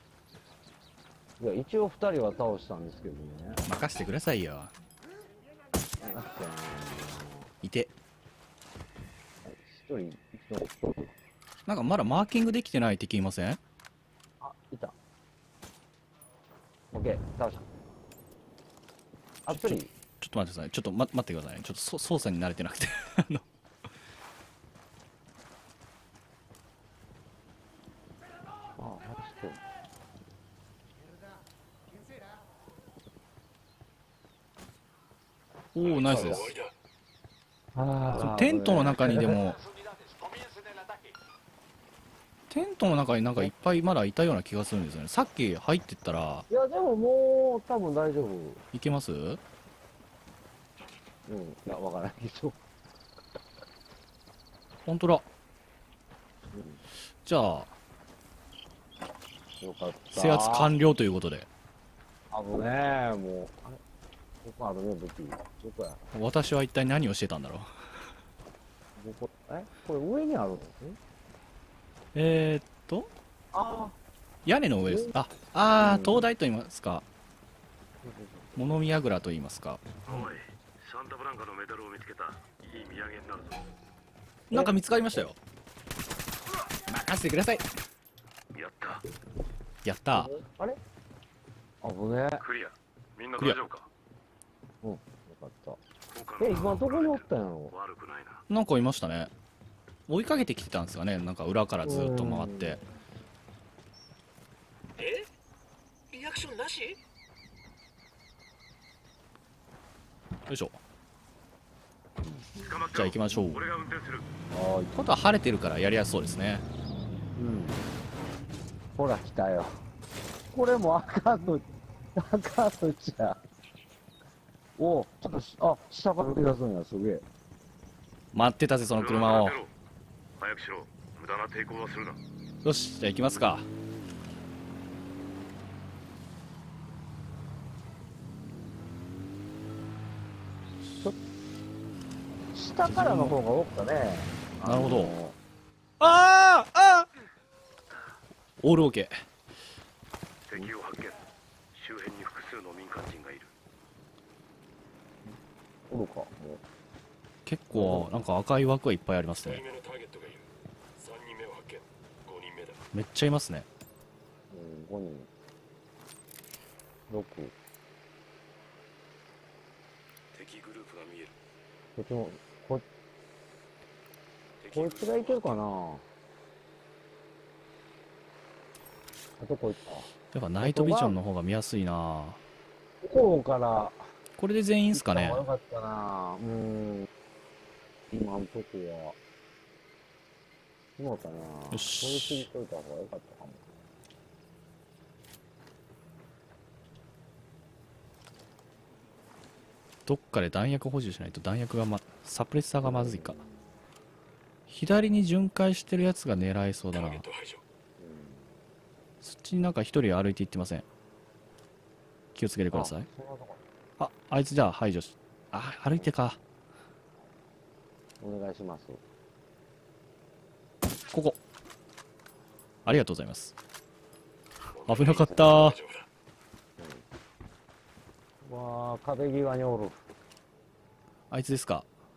いや、一応二人は倒したんですけどね。任せてくださいよ。いて。に。一人、一人。なんかまだマーキングできてない敵いませんあ、いた。オッケー、倒した。あ、一人？ちょっと待ってください。ちょっと、ま、待ってくださいね。ちょっとそ操作に慣れてなくて。おおナイスです。テントの中にでも。テントの中になんかいっぱいまだいたような気がするんですよね。さっき入ってったら。いももこ多分大丈夫。いけます？うん。いや、わからないけど。本当だうんじゃあよかった。制圧完了ということであのね、もう。あれどこあるね、武器。どこや？私は一体何をしてたんだろう？どこ？え？これ上にあるの？えー、っとあ屋根の上です。ああうん。ー灯台と言いますか。物見櫓と言いますか。おいサンタブランカのメダルを見つけた。いい土産になるぞ。なんか見つかりましたよ。任せてください。やった。やった。ーあれ？あぶねクリア。みんなクリア。大丈夫か？よかった。他え、今どこにおったんやろ？悪くないな。なんかいましたね。追いかけてきてたんですかね。なんか裏からずっと回ってえリアクションなし？よいしょ。捕まってろ。じゃあ行きましょう。ああ、今度は晴れてるからやりやすそうですね。うん。ほら、来たよ。これもあかんの、あかんのじゃ。おちょっとし、あ、下から出出すんや、すげえ。待ってたぜその車を。早くしろ。無駄な抵抗はするな。よしじゃあ行きますか下からの方が多かったね。なるほど。あー。あオールオーケー。敵を発見。周辺に複数の民間人がいる。おるか、も結構なんか赤い枠がいっぱいあります2人ね目のターゲットがいる。3人目を発見。5人目だ。めっちゃいますね。う。うん、5人。6。敵グループが見える。こっちも、こ、いつがいけるかな？あとこいつか。やっぱナイトビジョンの方が見やすいなこうから、これで全員っすかね？よかったなうん。今んとこは。今かなよしこれ聞いといた方がよかったかも。どっかで弾薬補充しないと弾薬がまサプレッサーがまずいか左に巡回してるやつが狙えそうタだなそっちになんか一人歩いていってません？気をつけてください。あああいつじゃあ排除しあ歩いてか。お願いします。ここ。ありがとうございます。危なかった。わあ、壁際におる。あいつですか？